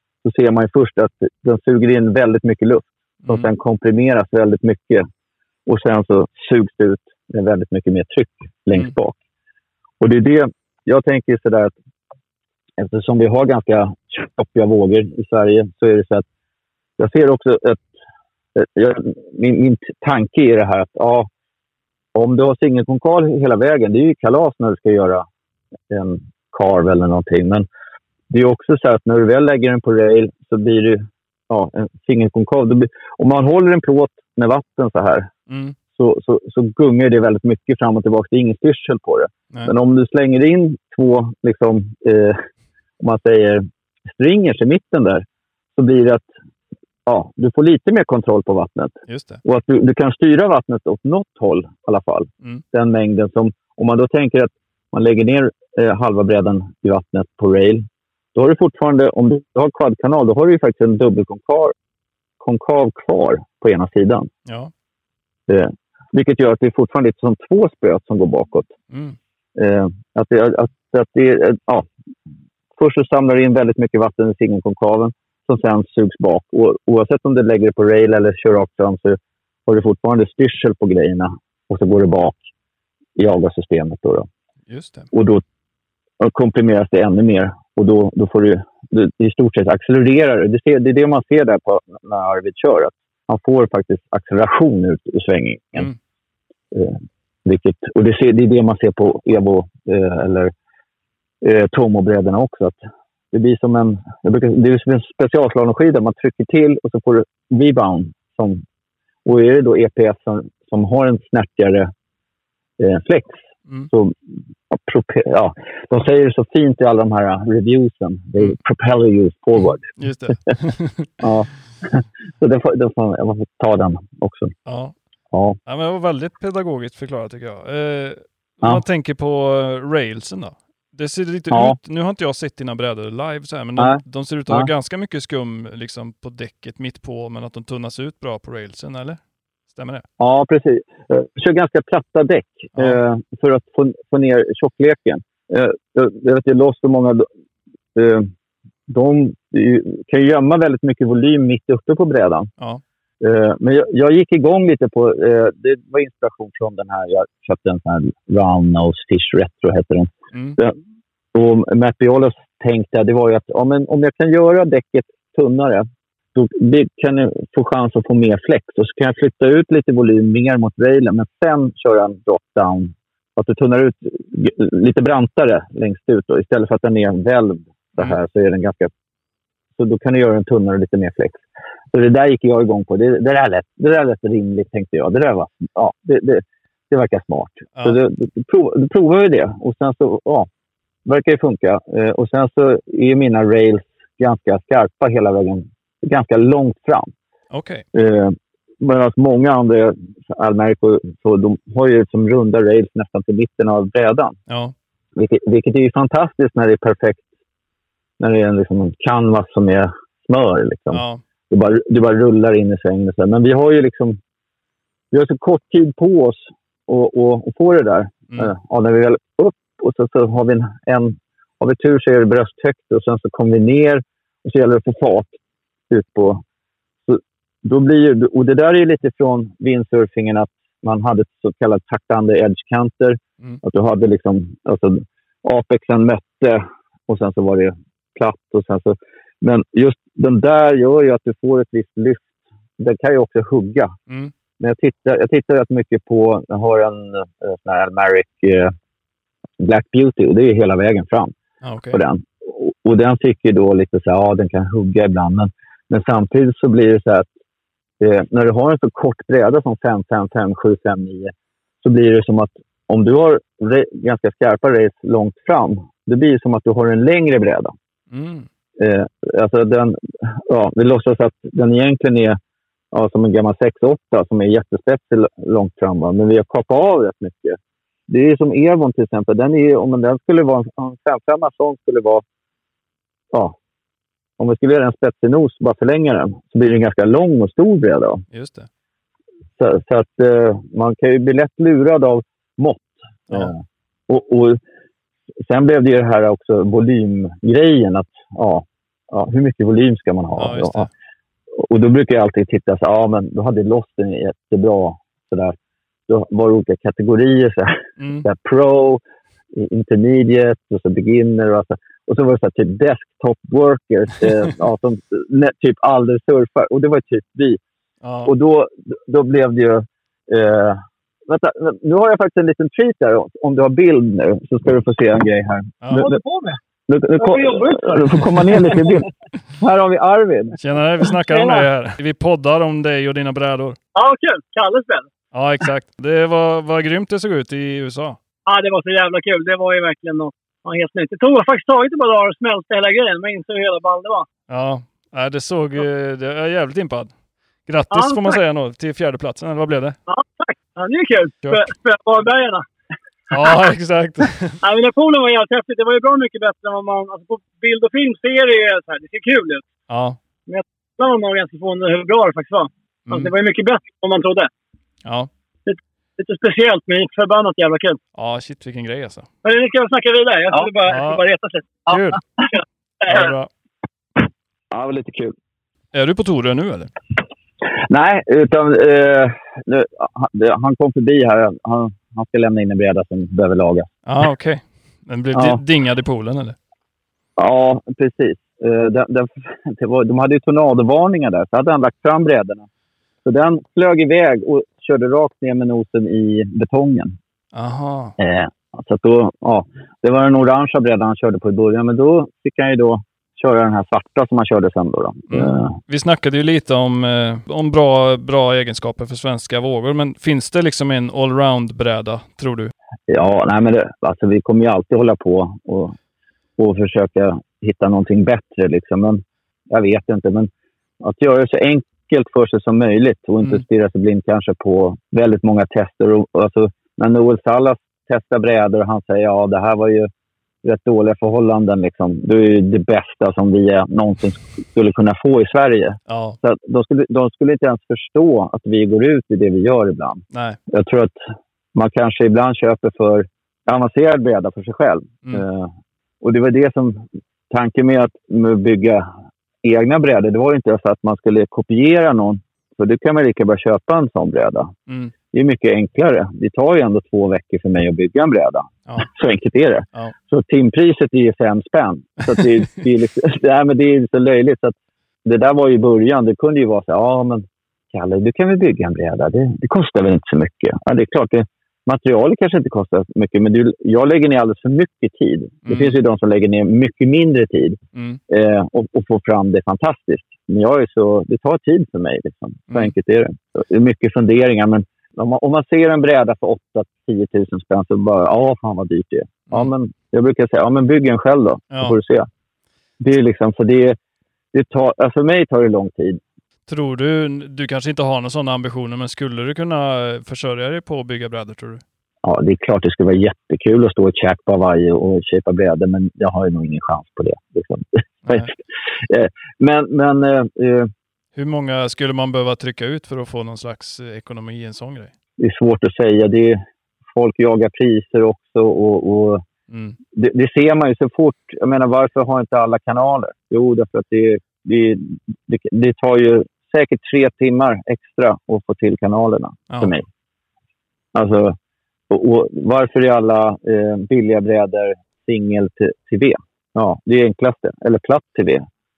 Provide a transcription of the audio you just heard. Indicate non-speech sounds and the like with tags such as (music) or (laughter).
Så ser man först att den suger in väldigt mycket luft. som Mm. sen komprimeras väldigt mycket. Och sen så sugs det ut med väldigt mycket mer tryck längst Mm. bak. Och det är det jag tänker sådär att eftersom vi har ganska tjockiga vågor i Sverige så är det så att jag ser också att jag, min, min tanke är det här att ja, om du har singelkonkal hela vägen, det är ju kalas när du ska göra en carve eller någonting. Men det är också så att när du väl lägger den på rail så blir det ja, en singelkonkav. Blir- Om man håller en plåt med vatten så här Mm. så, så, så gungar det väldigt mycket fram och tillbaka. Det är ingen styrsel på det. Nej. Men om du slänger in två, liksom, eh, om man säger stringers i mitten där, så blir det att ja, du får lite mer kontroll på vattnet. Och att du, du kan styra vattnet åt något håll i alla fall. Mm. Den mängden som, om man då tänker att man lägger ner eh, halva bredden i vattnet på rail, då har du fortfarande, om du har quadkanal, då har du faktiskt en dubbelkonkav konkav kvar på ena sidan. Ja. Eh, vilket gör att det är fortfarande lite som två spöt som går bakåt. Mm. Eh, att det, att, att det, eh, ja. Först så samlar du in väldigt mycket vatten i singelkonkaven som sen sugs bak. Och, oavsett om du lägger det på rail eller kör rakt fram så har du fortfarande styrsel på grejerna och så går det bak i avgassystemet. Då, då. Just det. Och då komprimeras det ännu mer och då, då får du, du i stort sett accelererar det. Det, det är det man ser där på, när Arvid kör. Att han får faktiskt acceleration ut ur svängningen. Mm. Eh, vilket, och det, ser, det är det man ser på Evo eh, eller eh, Tomo-brädorna också. Att det blir som en, jag brukar, det är som en specialslalomskida. Man trycker till och så får du rebound. Som, och är det då EPS som, som har en snärtigare eh, flex Mm. så, ja, de säger det så fint i alla de här reviewsen. They Mm. propel you forward. Just det. (laughs) Ja. så det får, det får, jag får ta den också. ja. Ja. ja, men det var väldigt pedagogiskt förklarat tycker jag. Eh, om Ja. man tänker på eh, railsen då. Det ser lite Ja. ut, nu har inte jag sett dina brädor live så här, men de, de ser ut att ha ganska mycket skum liksom, på däcket mitt på, men att de tunnas ut bra på railsen, eller? Stämmer det? ja, precis. Jag kör ganska platta däck Ja. eh, för att få, få ner tjockleken. Eh, jag jag vet Lost och många... Eh, de kan ju gömma väldigt mycket volym mitt uppe på brädan. Ja. Eh, Men jag, jag gick igång lite på, eh, det var inspiration från den här, jag köpte en sån här Round Nose Fish Retro heter den. Mm. Och Matt Biolos tänkte det var ju att ja, men om jag kan göra däcket tunnare, då kan jag få chans att få mer flex. Och så kan jag flytta ut lite volym mer mot railen, men sen köra en drop-down. Att du tunnar ut lite brantare längst ut. Då. Istället för att den är välvd så här så är den ganska... Så då kan du göra den tunnare och lite mer flex. Så det där gick jag igång på. Det, det, där, lät, det där lät rimligt, tänkte jag. Det där var... Ja, det, det, det verkar smart. Ja. Så det, det, prov, då provar vi det. Och sen så, ja, verkar ju funka. Eh, och sen så är mina rails ganska skarpa hela vägen. Ganska långt fram. Okej. Eh, Medan många andra, Almerico, så de har ju som runda rails nästan till mitten av brädan. Ja. Vilket, vilket är ju fantastiskt när det är perfekt. När det är en, liksom, en canvas som är smör. Liksom. Ja. Det, bara, det bara rullar in i svängen. Men vi har ju liksom... Vi har så kort tid på oss att- få det där. Mm. Eh, Ja, när vi väl upp och så, så har vi en, en... Har vi tur så är det brösthögt och sen så kommer vi ner och så gäller det att få fart ut på... Så, då blir och det där är ju lite från windsurfingen att man hade ett så kallat taktande edgekanter. Mm. Att du hade liksom... Alltså, apexen mötte och sen så var det platt och sen så... Men just den där gör ju att du får ett visst lyft. Den kan ju också hugga. Mm. Men jag tittar, jag tittar rätt mycket på, jag har en eh, sån här Almeric eh, Black Beauty och det är hela vägen fram Ja, okej. på den. Och, och den tycker då lite så här, ja den kan hugga ibland. Men, men samtidigt så blir det så här att eh, när du har en så kort bräda som 5, 5, 5, 7, 5, 9 så blir det som att om du har ganska skarpa race långt fram, det blir som att du har en längre bräda. Mm. Eh, alltså den, ja, vi låtsas att den egentligen är ja, som en gammal 6-8 som är jättespetsig långt fram. Va? Men vi har kapat av rätt mycket. Det är som Evon till exempel. Den är, om den skulle vara en 5 sån skulle vara... Ja, om vi skulle göra en spetsig nos och bara förlänga den så blir det en ganska lång och stor bräda. Just det. Så, så att eh, man kan ju bli lätt lurad av mått. Ja. Eh, och, och sen blev det ju det här också volymgrejen. Att, ja, ja, hur mycket volym ska man ha? Ja, just det. och då brukar jag alltid titta så ja men då hade Lost en jättebra sådär. Då var det olika kategorier. Så här, Mm. så här, pro, intermediate och så beginner. Och, så, och så var det så här, typ desktop workers (laughs) eh, ja, som ne, typ aldrig surfar. Och det var typ vi. Ja. Och då, då blev det ju... Eh, vänta, nu har jag faktiskt en liten treat där. Om du har bild nu så ska du få se en grej här. Ja. Nu, nu, på med? Nu, nu, kom, du får komma ner lite i bild. Här har vi Arvid. Tjenare, vi snackar om dig här. Vi poddar om dig och dina brädor. Ja, kul. Kalles väl? Ja, exakt. Det var, var grymt det såg ut i USA. Ja, det var så jävla kul. Det var ju verkligen något ja, helt nytt. Det tog faktiskt tagit ett par dagar att smälta hela grejen. Man insåg hur jävla ball det var. Ja, Nej, det såg... eh, Det, jag är jävligt impad. Grattis Ja, får man säga nu till fjärdeplatsen, eller vad blev det? Ja, tack. Ja, det är kul. Spöa Varbergarna. Ja, (laughs) exakt. Ja, men poolen var jävligt häftigt. Det var ju bra mycket bättre än vad man... Alltså på bild och film ser det ju så här. Det ser kul ut. Ja. Ibland var man ganska förvånad hur bra det faktiskt var. Alltså, det Mm. var ju mycket bättre än vad man trodde. Ja. Lite speciellt, men förbannat jävla kul. ja, shit vilken grej alltså. Men nu ska jag snacka vidare. Jag skulle bara, jag Ja. bara reta sig. Kul! Ja, bra. Ja, det var lite kul. Är du på Torö nu eller? Nej, utan eh, nu, han, det- han kom förbi här. Han, han ska lämna in en bräda som behöver lagas. Ja, okej. Den blev Ja. di- dingad i poolen eller? Ja, precis. Eh, den, den, (laughs) var, de hade ju tornadovarningar där, så hade han lagt fram brädorna. Så den flög iväg och körde rakt ner med nosen i betongen. Aha. Eh, så då, ja, det var den orangea brädan han körde på i början, men då fick han ju då köra den här svarta som han körde sen. Då, då. Mm. Eh, Vi snackade ju lite om, eh, om bra, bra egenskaper för svenska vågor, men finns det liksom en allround-bräda, tror du? Ja, nej men det, alltså vi kommer ju alltid hålla på och, och försöka hitta någonting bättre. Liksom. Men jag vet inte, men att göra det så enkelt för sig som möjligt och inte Mm. stirra sig blind kanske på väldigt många tester. Och, och alltså, när Noel Sallas testar brädor och han säger ja, det här var ju rätt dåliga förhållanden. Liksom. Det är det bästa som vi någonsin skulle kunna få i Sverige. Ja, Så de, skulle, de skulle inte ens förstå att vi går ut i det vi gör ibland nej. jag tror att man kanske ibland köper för avancerad bräda för sig själv. Mm. Eh, och det var det som tanken med att med bygga egna brädor. Det var inte så att man skulle kopiera någon. För då kan man lika bra köpa en sån bräda. Mm. Det är mycket enklare. Det tar ju ändå två veckor för mig att bygga en bräda. Ja. (laughs) Så enkelt är det. Ja. Så timpriset är ju fem spänn. Så det, det, är liksom, (laughs) nej, men det är så löjligt. Så att det där var ju början. Det kunde ju vara så här, ja men Kalle, du kan väl bygga en bräda? Det, det kostar väl inte så mycket? Ja, det är klart, det, materialet kanske inte kostar så mycket, men du, jag lägger ner alldeles för mycket tid. Det Mm. finns ju de som lägger ner mycket mindre tid Mm. eh, och, och får fram det fantastiskt. Men jag är så, det tar tid för mig. Liksom. Så Mm. enkelt är det. Så det är mycket funderingar, men om man, om man ser en bräda för 8-10 000 spänn så bara, ja, fan vad dyrt det är. Ja, Mm. men jag brukar säga, ja men bygg en själv då, Ja. så får du se. Det är liksom, för det, det tar, alltså för mig tar det lång tid. Tror du, du kanske inte har några sådana ambitioner, men skulle du kunna försörja dig på att bygga brädor tror du? Ja, det är klart det skulle vara jättekul att stå i käk på Hawaii och köpa brädor, men jag har ju nog ingen chans på det. Liksom. (laughs) Eh, men men eh, eh, Hur många skulle man behöva trycka ut för att få någon slags eh, ekonomi i en sån grej? det är svårt att säga. Det är, folk jagar priser också och, och Mm. det, det ser man ju så fort. Jag menar, varför har inte alla kanaler? Jo, därför att det, det, det, det tar ju säkert tre timmar extra att få till kanalerna Ja. för mig. Alltså, och, och varför är alla eh, billiga brädor singel-TV? Ja, det är enklaste. Eller platt-TV.